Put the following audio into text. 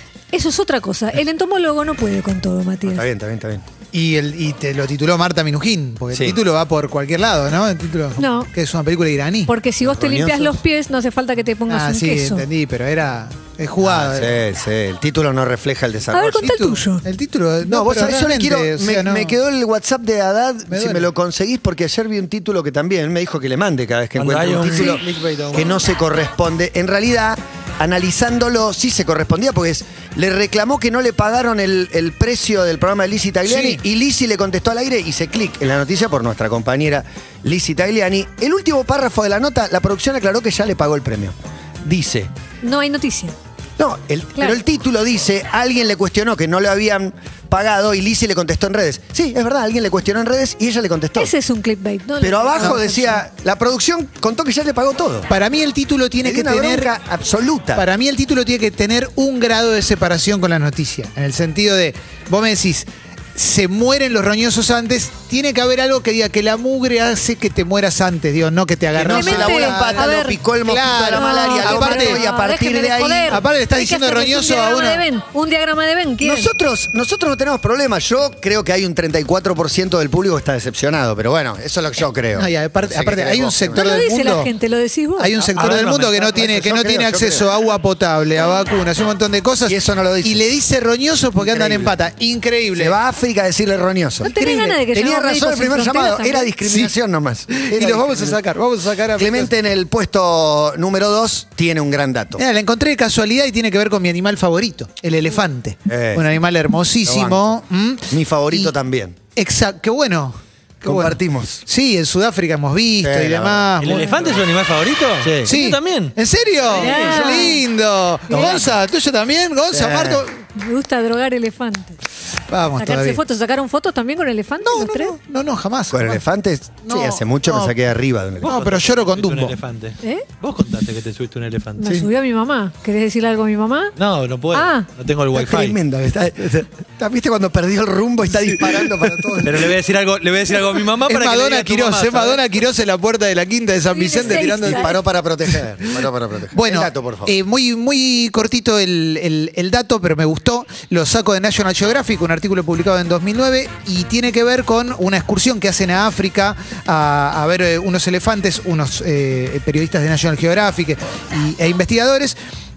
Eso es otra cosa. El entomólogo no puede con todo, Está Matías. bien, está bien, está bien. Y, el, y te lo tituló Marta Minujín, porque Sí. el título va por cualquier lado, ¿no? El título. No. Que es una película iraní. Porque si vos te limpias los pies, no hace falta que te pongas ah, un sí, queso. entendí, pero era. Es Ah, jugada. sí, sí. El título no refleja el A desarrollo. ver, contá el tuyo. El título. No, vos pero sabés, yo le realmente, quiero. o sea, me, no. me quedó el WhatsApp de Haddad, si duele. me lo conseguís, porque ayer vi un título que también él me dijo que le mande cada vez que Cuando encuentre hay un un- título Sí, clickbait aún. que no se corresponde. En realidad, analizándolo, sí se correspondía, porque es- le reclamó que no le pagaron el, el precio del programa de Lizzie Tagliani Sí. y Lizzie le contestó al aire y se clic en la noticia por nuestra compañera Lizzie Tagliani. El último párrafo de la nota, la producción aclaró que ya le pagó el premio. Dice. No hay noticia. No, el- pero el título dice, alguien le cuestionó que no lo habían pagado y Lizzie le contestó en redes. Sí, es verdad, alguien le cuestionó en redes y ella le contestó. Ese es un clickbait. no pero lo- abajo no, decía, la producción contó que ya le pagó todo. Para mí el título tiene Tiene que tener. absoluta. Para mí el título tiene que tener un grado de separación con la noticia. En el sentido de, vos me decís, se mueren los roñosos antes, tiene que haber algo que diga que la mugre hace que te mueras antes, Dios, no que te Que agarras. no se lavó Clemente, la a pata, ver, lo picó el mosquito de la claro, malaria, lo aparte- mató y a no, partir déjenme de ahí... joder. Aparte le está Hay que diciendo hacerles roñoso un a diagrama una- de Venn, Un diagrama de Ben, ¿quién? Nosotros, nosotros no tenemos problemas. Yo creo que hay un 34% del público que está decepcionado, pero bueno, eso es lo que yo creo. No, y aparte- No sé qué aparte, crees hay un vos, sector no lo del dice la mundo. gente, lo decís vos. Hay un sector a ver, del no, mundo me que no está- tiene, que Ah, yo no creo, tiene yo acceso creo. a agua potable, a vacunas, un montón de cosas. Y eso no lo dice. Y le dice roñosos porque andan en Increíble. pata. Increíble. Se va a África a decirle roñoso. No tenés ganas de que Tenía razón llamemos Médicos el Sin primer Fronteras llamado, también. era discriminación nomás. y los vamos a sacar, vamos a sacar a Clemente en el puesto número 2 tiene un gran dato. Mira, la encontré de casualidad y tiene que ver con mi animal favorito, el elefante. Eh, un animal hermosísimo. ¿Mm? Mi favorito Y- también. Exacto, qué bueno. qué bueno. Compartimos. Sí, en Sudáfrica hemos visto Sí, y la demás. ¿El Ah, Bueno. elefante es su animal favorito? Sí. ¿Y tú también? ¿En serio? Sí. ¡Qué lindo! Gonza, ¿tuyo también? Gonza, Sí. Marto. Me gusta drogar elefantes. Vamos, Sacarse todavía. fotos, ¿sacaron fotos también con elefantes No, los no, tres? no, no, no, jamás. ¿Con jamás. elefantes? No, sí, hace mucho no. me saqué de arriba de un elefante. No, Ah, pero lloro con Tuviste Dumbo. Un elefante. ¿Eh? Vos contaste que te subiste un elefante. Me subió a mi mamá. ¿Querés decir algo a mi mamá? No, no puedo. Ah. No tengo el Está wifi. tremendo. está- está- ¿Viste cuando perdió el rumbo y está disparando para todos Pero le voy a decir algo, le voy a decir algo a mi mamá Es para que le diga Madonna a tu Quiroz, mamá, es ¿sabes? Madonna Quiroz en la puerta de la quinta de San Viene Vicente seis, tirando el ¿sabes? Paró para proteger. Paró para proteger. Bueno, El dato, por favor. eh, muy, muy cortito el, el- el dato, pero me gustó. Lo saco de National Geographic, un artículo publicado en 2009, y tiene que ver con una excursión que hacen a África a, a ver eh, unos elefantes, unos eh, periodistas de National Geographic y- e investigadores.